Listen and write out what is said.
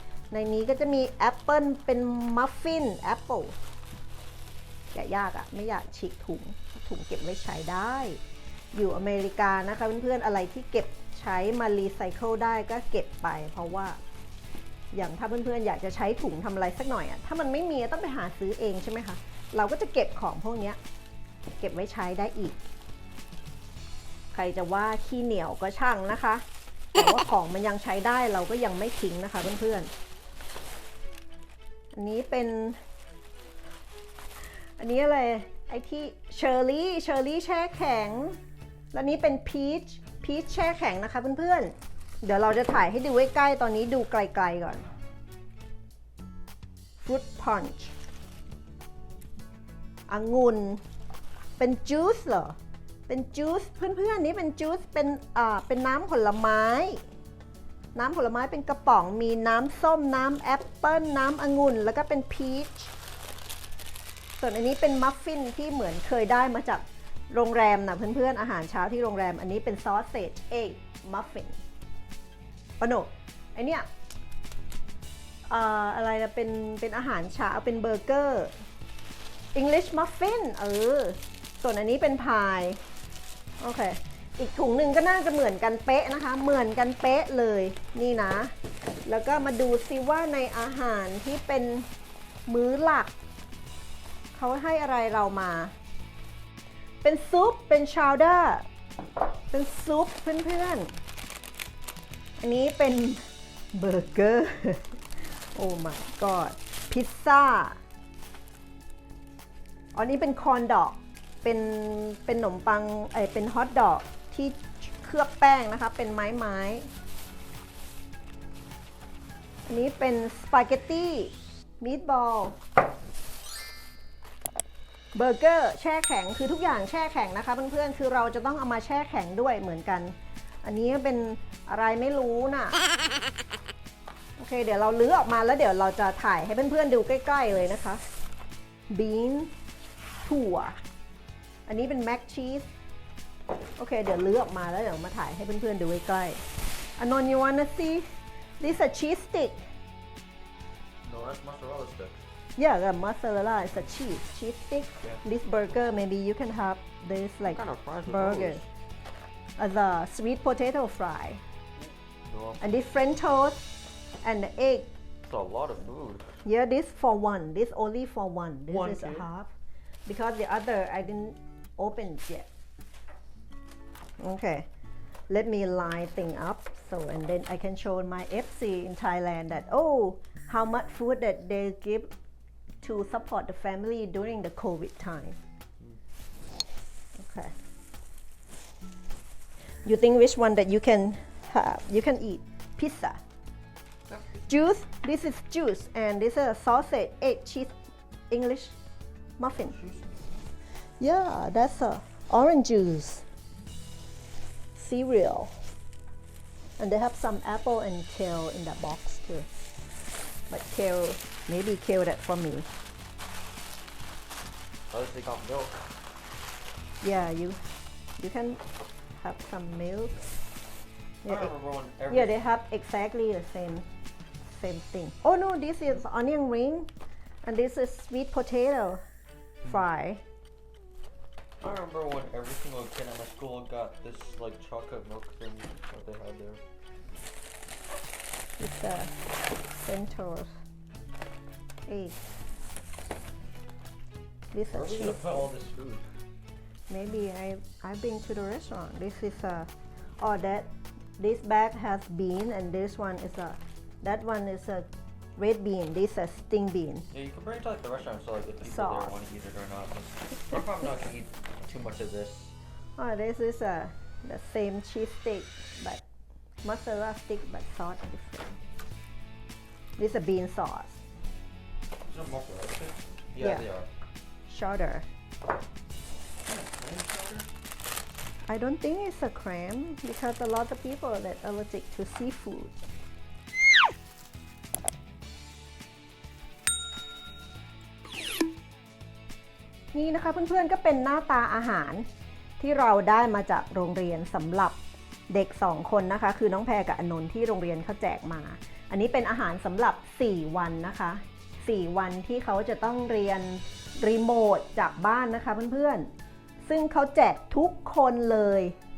ในนี้ก็จะมีแอปเปิลเป็นมัฟฟินแอปเปิลแกะยากอะไม่อยากฉีกถุงถุงเก็บไว้ใช้ได้ อยู่อเมริกานะคะเพื่อนๆอะไรที่เก็บใช้มารีไซเคิลได้ก็เก็บไป เพราะว่า อย่างถ้าเพื่อนๆอยากจะใช้ถุงทำอะไรสักหน่อยอะถ้ามันไม่มีต้องไปหาซื้อเองใช่ไหมคะเราก็จะเก็บของพวกนี้เก็บไว้ใช้ได้อีก ใครจะว่าขี้เหนียวก็ช่างนะคะแต่ว่าของมันยังใช้ได้เราก็ยังไม่ทิ้งนะคะเพื่อนๆ อันนี้เป็น อันนี้อะไรไอที่เชอร์รี่เชอร์รี่แช่แข็ง แล้วนี้เป็นพีชพีชแช่แข็งนะคะเพื่อนๆ เดี๋ยวเราจะถ่ายให้ดูใกล้ๆ ตอนนี้ดูไกลๆก่อน fruit punch องุ่นเป็นจูสเหรอ เป็นจูสเพื่อนๆ นี่เป็นจูสเป็นอ่าเป็นน้ำผลไม้ น้ำผลไม้เป็นกระป๋องมีน้ำส้มน้ำแอปเปิ้ลน้ำองุ่น แล้วก็เป็นพีชส่วนอันนี้เป็นมัฟฟินที่เหมือนเคยได้มาจาก โรงแรมนะเพื่อนๆ อาหารเช้าที่โรงแรมอันนี้เป็นซอสเซจเอ็กมัฟฟินปะโนไอเนี้ยเอ่ออะไรนะเป็นเป็นอาหารเช้าเป็นเบอร์เกอร์ English muffin เออ ส่วนอันนี้เป็นพาย โอเค อีกถุงหนึ่งก็น่าจะเหมือนกันเป๊ะนะคะ เหมือนกันเป๊ะเลยนี่นะ แล้วก็มาดูซิว่าในอาหารที่เป็นมื้อหลัก เขาให้อะไรเรามา เป็นซุป เป็นชาวเดอร์ เป็นซุปเพื่อนๆ อันนี้เป็นเบอร์เกอร์ โอ้ my god พิซซ่า อันนี้เป็นคอนดอก เป็น เป็นขนมปังไอยเป็นฮอทดอกที่เคลือบแป้งนะคะ เป็นไม้ไม้อันนี้เป็นสปาเกตตี้มีดบอล เบอร์เกอร์แช่แข็งคือทุกอย่างแช่แข็งนะคะเพื่อนๆคือเราจะต้องเอามาแช่แข็งด้วยเหมือนกัน อันนี้เป็นอะไรไม่รู้น่ะโอเคเดี๋ยวเราลื้อออกมาแล้วเดี๋ยวเราจะถ่ายให้เพื่อนๆดูใกล้ๆเลยนะคะ bean ถั่วอันนี้เป็นแม็กชีสโอเคเดี๋ยวลื้อออกมาแล้วเดี๋ยวมาถ่ายให้เพื่อนๆดูใกล้ๆอนน you wanna see this a cheese stick No, that's mozzarella stick. Yeah the mozzarella is a cheese cheese stick Yeah. this burger maybe you can have this like kind of burger as a sweet potato fry No, and this french toast and the egg it's a lot of food. Yeah, this for one. This only for one. This One is a half. Because the other I didn't open yet. Okay. Let me line thing up so and then I can show my FC in Thailand that oh how much food that they give to support the family during the COVID time. Okay. You think which one that you can have? You can eat pizza juice. This is juice, and this is a sausage, egg, cheese, English muffin. Yeah, that's a orange juice. Cereal, and they have some apple and kale in that box too. But kale, maybe kale that for me. Unless they got milk. Yeah, you, you can have some milk. Yeah, remember when Yeah, they have exactly the same same thing. Oh no, this is onion ring and this is sweet potato fry. I remember when every single kid at my school got this like chocolate milk thing that they had there. It's a center This Where are we gonna put all this food? Maybe I I've been to the restaurant. This is a oh that this bag has bean and this one is a that one is a red bean. This a sting bean. Yeah, you can bring it to like the restaurant so like if people Sauce. there want to eat it or not. I'm probably not gonna eat too much of this. Oh, this is a the same cheese stick, but mozzarella stick, but sauce different. This is a bean sauce, Is there mozzarella stick? Yeah, Yeah. they are. shorter. Clam chowder? I don't think it's a cram because a lot of people that allergic to seafood. นี่นะคะเพื่อนๆก็เป็นหน้าตาอาหารที่เราได้มาจากโรงเรียนสำหรับเด็ก 2 คนนะคะ คือน้องแพรกับอนนท์ที่โรงเรียนเขาแจกมา อันนี้เป็นอาหารสำหรับ 4 วันนะคะ 4 วันที่เขาจะต้องเรียนรีโมทจากบ้านนะคะเพื่อนๆ ซึ่งเขาแจกทุกคนเลย